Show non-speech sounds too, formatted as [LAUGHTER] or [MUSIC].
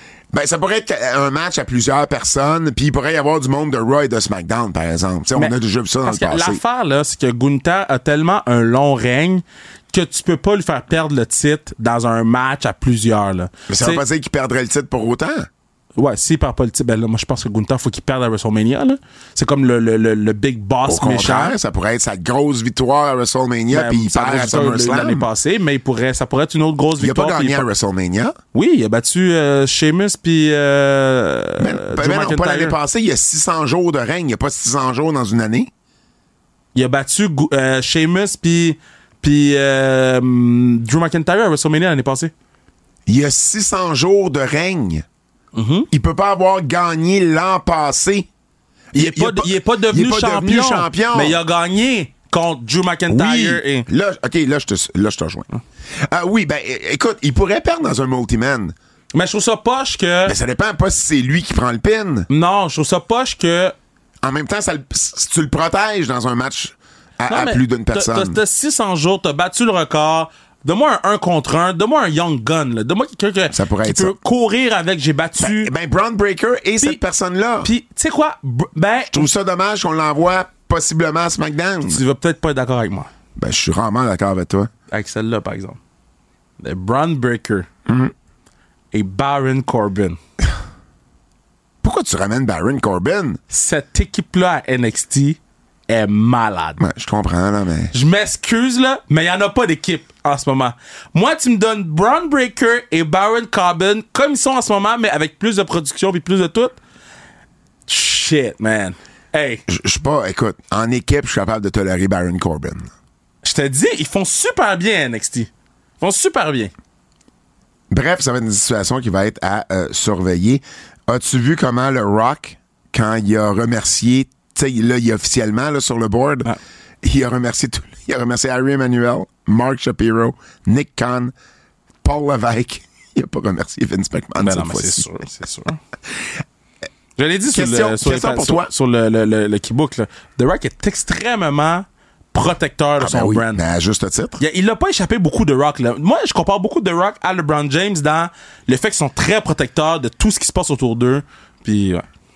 Ben, ça pourrait être un match à plusieurs personnes, puis il pourrait y avoir du monde de Raw et de SmackDown, par exemple. Tu sais, on Mais- a déjà vu ça dans le parce que passé. L'affaire, là, c'est que Gunther a tellement un long règne que tu peux pas lui faire perdre le titre dans un match à plusieurs, là. Mais ça Tu veut sais, pas dire qu'il perdrait le titre pour autant. Ouais, s'il perd pas le titre, ben là, moi, je pense que Gunther, faut qu'il perde à WrestleMania, là. C'est comme le, le, le, le big Au boss méchant. contraire, ça pourrait être sa grosse victoire à Wrestlemania, Ben, puis il ça perd reste à ça l'année SummerSlam. passée, mais il pourrait, ça pourrait être une autre grosse Il n'a victoire. pas puis gagné il à pa- WrestleMania. Oui, il a battu euh, Sheamus puis euh, Ben, euh, ben Drew non, pas McIntyre. l'année passée, il y a 600 jours de règne. Il n'y a pas 600 jours dans une année. Il a battu Gou- euh, Sheamus puis puis euh, Drew McIntyre à WrestleMania l'année passée. Il y a 600 jours de règne. Mhm. Il peut pas avoir gagné l'an passé. Il est il pas, il est pas devenu il est pas champion, devenu champion. mais il a gagné contre Drew Oui. McIntyre et Là, OK, là, je te, là, je te rejoins. Ah oui, ben, é- écoute, il pourrait perdre dans un multi-man. mais je trouve ça poche que Mais ça dépend pas si Ben, c'est lui qui prend le pin. non, je trouve ça poche que En même temps, ça, le- si tu le protèges dans un match à, Non, à mais plus d'une t'as- personne. T'as t'as 600 jours, t'as battu le record. Donne-moi un 1 contre 1, donne-moi un young gun, là. donne-moi quelqu'un que- Ça pourrait qui être peut ça. courir avec j'ai battu. Eh ben, Brown Breaker et cette personne-là. Puis tu sais quoi Br- Ben Je trouve ça dommage qu'on l'envoie possiblement à SmackDown. tu vas peut-être pas être d'accord avec moi. Ben, je suis rarement d'accord avec toi. Avec celle-là par exemple. Le Braun Breaker Mm-hmm. et Baron Corbin. Pourquoi tu ramènes Baron Corbin? Cette équipe là à NXT est malade. Ouais, Ben, je comprends, là, mais. Je m'excuse là, mais il n'y en a pas d'équipe en ce moment. Moi, tu me donnes Brown Breaker et Baron Corbin comme ils sont en ce moment, mais avec plus de production puis plus de tout. Shit, man. Hey, Je je suis pas. Écoute, en équipe, je suis capable de tolérer Baron Corbin. je te dis, ils font super bien NXT. Ils font super bien. Bref, ça va être une situation qui va être à euh, surveiller. As-tu vu comment le Rock, quand il a remercié, tu sais, là, il est officiellement là, sur le board, Ouais. il a remercié tout, [LAUGHS] il a remercié Harry Emmanuel, Mark Shapiro, Nick Khan, Paul Levesque. [LAUGHS] Il a pas remercié Vince McMahon Ben cette non, mais fois-ci. c'est sûr, c'est sûr. Je l'ai dit sur Question- le, sur question les- pour sur- toi. sur le, le, le- le keybook, là. The Rock est extrêmement protecteur de Ah, ben son oui, brand. mais à juste titre. Il a- Il n'a pas échappé beaucoup de Rock. Là. Moi, je compare beaucoup de Rock à LeBron James dans le fait qu'ils sont très protecteurs de tout ce qui se passe autour d'eux. Puis, ouais.